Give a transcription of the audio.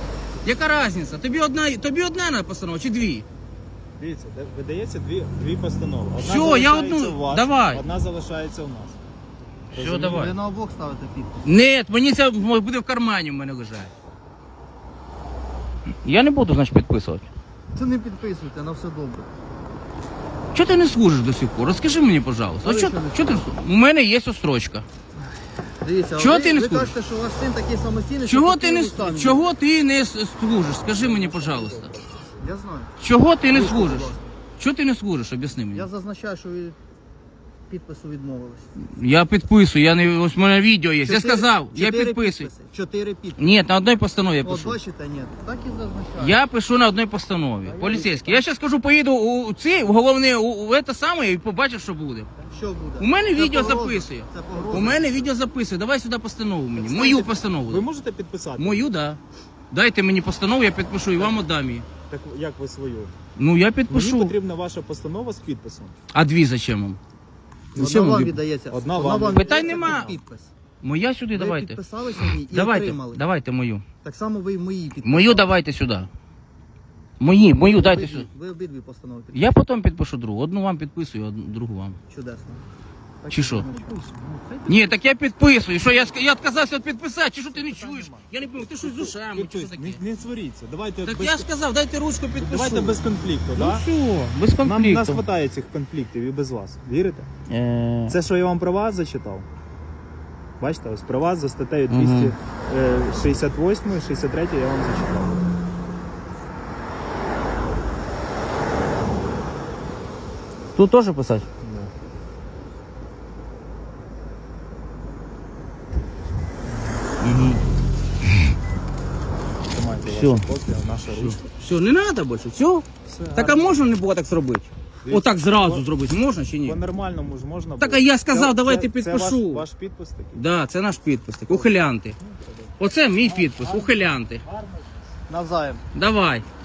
Яка різниця? Тобі одна, тобі одна на постанова чи дві? Дивіться, де- видається дві, дві постанови. Одна Всьо, я залишається одну- у вас, давай. Одна залишається у нас. Все, Розумієте? давай. Ви на обох ставите підпис. Ні, мені це буде в кармані в мене лежать. Я не буду, значить, підписувати. Це не підписуйте, на все добре. Чого ти не служиш до сих пор? Розкажи мені, пожалуйста. А ви що, не що ти, у мене є острочка. Дивіться, Чого ви, ти не ви кажете, що ваш син такий самостійний, що Чого ти не, самі. чого ти не с- служиш? Скажи мені, пожалуйста. Я знаю. Чого ти не Слухаю служиш? Чого ти не служиш? Об'ясни мені. Я зазначаю, що ви підпису відмовились. Я підписую, я не ось в мене відео є. Я Чотири- сказав, я чотири підписую. підписи. Чотири підписи. Ні, на одній постанові я От пишу. бачите, ні. Так і зазначаю. Я пишу на одній постанові. Поліцейський. Я зараз скажу, поїду у цей, в головне, у, у це саме і побачу, що буде. Що буде? У мене Це відео погроза. записує. Це погроза. У мене відео записує. Давай сюди постанову мені. Мою постанову. Ви можете підписати? Мою, да. Дайте мені постанову, я підпишу і вам отдам її. Так як ви свою? Ну я Мені підпишу. потрібна ваша постанова з підписом. А дві зачем вам? Одна Зачем вам дві? віддається. Одна вам. Питань віддається нема. під Підпис. Моя сюди Ви давайте. підписалися в ній і Давайте, отримали. давайте мою. Так само ви і мої підписали. Мою давайте сюди. Мої, мою дайте Обидві- сюди. Ви обидві постанови підписали. Я потім підпишу другу. Одну вам підписую, одну другу вам. Чудесно. Так Чи що? Ні, так я підписую. Що я, я відказався від підписати, чи що ти не чуєш? Я не пам'ятаю, ти щось з ушами, чи що таке? Не, не сваріться. Давайте Так без, я сказав, дайте ручку підпишу. давайте без конфлікту, Ну да? все, без Нам нас хватає цих конфліктів і без вас. Вірите? Е, Це що я вам про вас зачитав? Бачите, ось про вас за статтею 268 63 я вам зачитав. Тут теж писати? Угу. Тримайте Всё. вашу копію, наша ручка. Все, не треба більше, все? Все, Так а можна не було так зробити? Отак зразу зробити, можна чи ні? По-нормальному ж можна Так, а я сказав, давайте це- підпишу. Це ваш, ваш підпис такий? Да, це наш підпис, так, ухилянти. Оце мій підпис, ухилянти. Навзаєм. Давай,